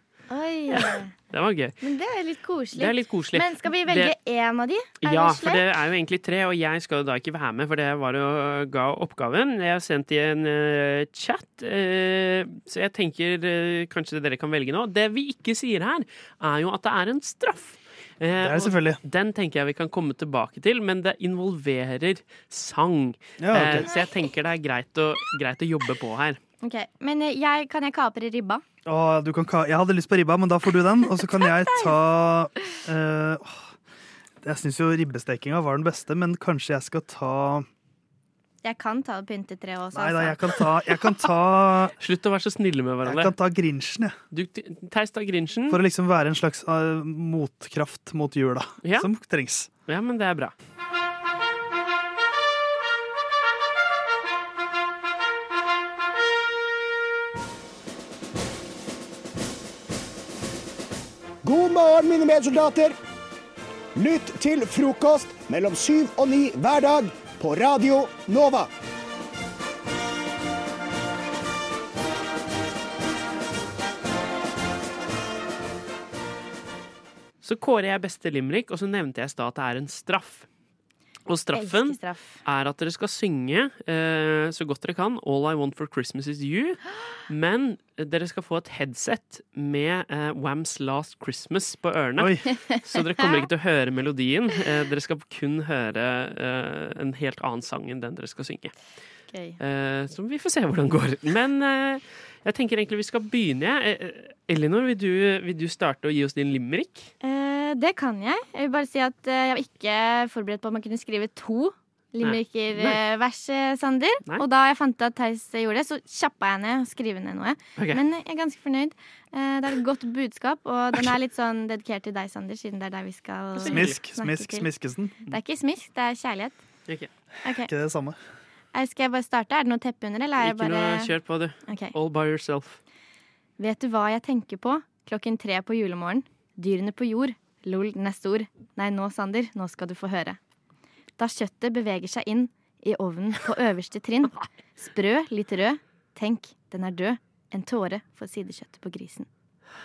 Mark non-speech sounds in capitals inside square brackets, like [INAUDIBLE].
Oi. Det var gøy. Men det er litt koselig. Det er litt koselig. Men skal vi velge Det- én av de? Er Ja, det for det er jo egentlig tre, og jeg skal jo da ikke være med, for det var jo ga oppgaven. Jeg har sendt i en eh, chat, eh, så jeg tenker eh, kanskje dere kan velge nå. Det vi ikke sier her, er jo at det er en straff. Eh, er det og Den tenker jeg vi kan komme tilbake til, men det involverer sang. Ja, ok. Eh, Så jeg tenker det er greit å, greit å jobbe på her. Ok, Men eh, jeg, kan jeg kapre ribba? Å, du kan ka Jeg hadde lyst på ribba, men da får du den. Og så kan jeg ta eh, åh. Jeg syns jo ribbestekinga var den beste, men kanskje jeg skal ta Jeg kan ta det pyntetre også. Nei da, altså. jeg kan ta, jeg kan ta Slutt å være så snille med Jeg kan ta Grinchen, jeg. Du, Theis tar Grinchen. For å liksom være en slags eh, motkraft mot jula, som trengs. Ja, men det er bra. God morgen, mine medsoldater. Lytt til frokost mellom syv og ni hver dag på Radio Nova. Så kårer jeg beste limerick, og så nevnte jeg i stad at det er en straff. Og straffen er at dere skal synge eh, så godt dere kan All I Want for Christmas Is You. Men dere skal få et headset med eh, Whams Last Christmas på ørene. Oi. [LAUGHS] Så dere kommer ikke til å høre melodien. Eh, dere skal kun høre eh, en helt annen sang enn den dere skal synge. Gøy. Eh, så vi får se hvordan det går. Men eh, jeg tenker egentlig vi skal begynne. jeg. Eh, Elinor, vil du, vil du starte å gi oss din limerick? Eh, det kan jeg. Jeg vil bare si at eh, jeg var ikke forberedt på om jeg kunne skrive to Nei. limerickervers, eh, Sander. Nei. Og da jeg fant at Theis gjorde det, så kjappa jeg ned og skrev ned noe. Ok. Men jeg er ganske fornøyd. Eh, det er et godt budskap, og den er litt sånn dedikert til deg, Sander, siden det er deg vi skal Smisk, snakke smisk, til. smiskesen. Det er ikke smisk, det er kjærlighet. Ok. Ikke det samme. Eh, Skal jeg bare starte? Er det noe teppe under, eller er jeg Ikke bare noe kjør på, du. Ok. All by yourself. Vet du hva jeg tenker på klokken tre på julemorgen? Dyrene på jord. Lol, neste ord. Nei, nå, Sander, nå skal du få høre. Da kjøttet beveger seg inn i ovnen på øverste trinn. Sprø, litt rød. Tenk, den er død. En tåre for sidekjøttet på grisen.